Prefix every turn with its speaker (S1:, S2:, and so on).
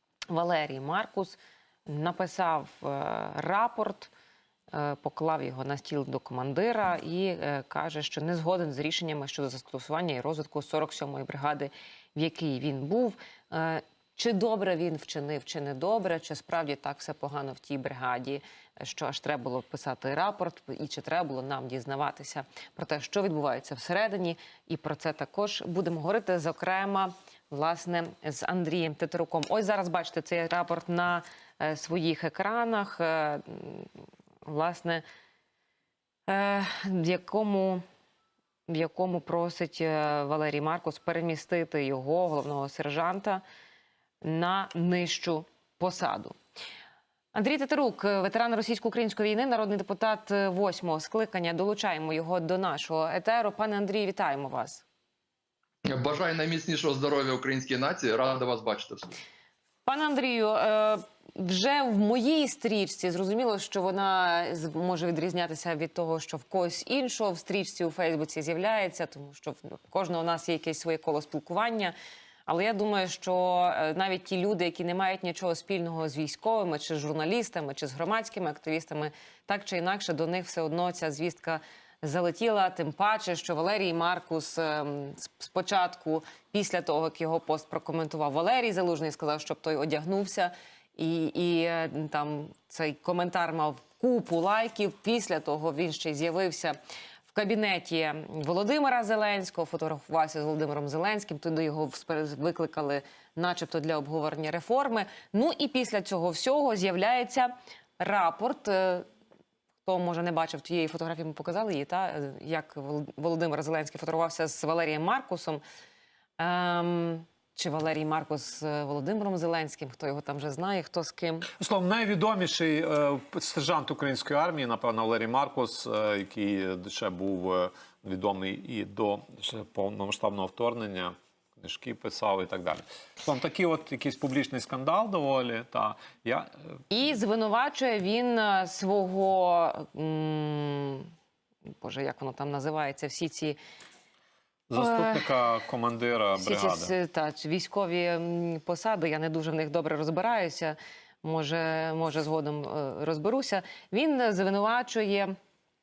S1: Валерій Маркус написав е, рапорт, е, поклав його на стіл до командира і е, каже, що не згоден з рішеннями щодо застосування і розвитку 47-ї бригади, в якій він був. Чи добре він вчинив, чи не добре, чи справді так все погано в тій бригаді, що аж треба було писати рапорт, і чи треба було нам дізнаватися про те, що відбувається всередині, і про це також будемо говорити, зокрема, власне, з Андрієм Тетеруком. Ось зараз бачите цей рапорт на е, своїх екранах. Е, власне, е, в якому в якому просить Валерій Маркус перемістити його головного сержанта на нижчу посаду. Андрій Тетерук, ветеран російсько-української війни, народний депутат е, восьмого скликання. Долучаємо його до нашого етеру. Пане Андрію, вітаємо вас.
S2: Бажаю найміцнішого здоров'я українській нації. Рада вас бачити.
S1: Пане Андрію, е, вже в моїй стрічці зрозуміло, що вона може відрізнятися від того, що в когось іншого в стрічці у Фейсбуці з'являється, тому що в кожного у нас є якесь своє коло спілкування. Але я думаю, що е, навіть ті люди, які не мають нічого спільного з військовими, чи з журналістами, чи з громадськими активістами, так чи інакше до них все одно ця звістка залетіла. Тим паче, що Валерій Маркус ем, спочатку, після того як його пост прокоментував Валерій Залужний, сказав, щоб той одягнувся, і, і е, там цей коментар мав купу лайків. Після того він ще й з'явився кабінеті Володимира Зеленського, фотографувався з Володимиром Зеленським. Туди його викликали, начебто, для обговорення реформи. Ну і після цього всього з'являється рапорт. е, Хто може не бачив тієї фотографії, ми показали її, та е, як Володимир Зеленський фотографувався з Валерієм Маркусом. Ем, чи Валерій Маркус з Володимиром Зеленським? Хто його там вже знає, хто з ким?
S3: Словом, найвідоміший е, сержант української армії, напевно, Валерій Маркус, е, який ще був е, відомий і до повномасштабного вторгнення, книжки писав і так далі. Словом, такий от якийсь публічний скандал доволі. Та я е,
S1: І звинувачує він е, свого м, Боже, як воно там називається? Всі ці
S3: заступника командира бригади.
S1: та, військові посади. Я не дуже в них добре розбираюся. Може, може, згодом е, розберуся. Він звинувачує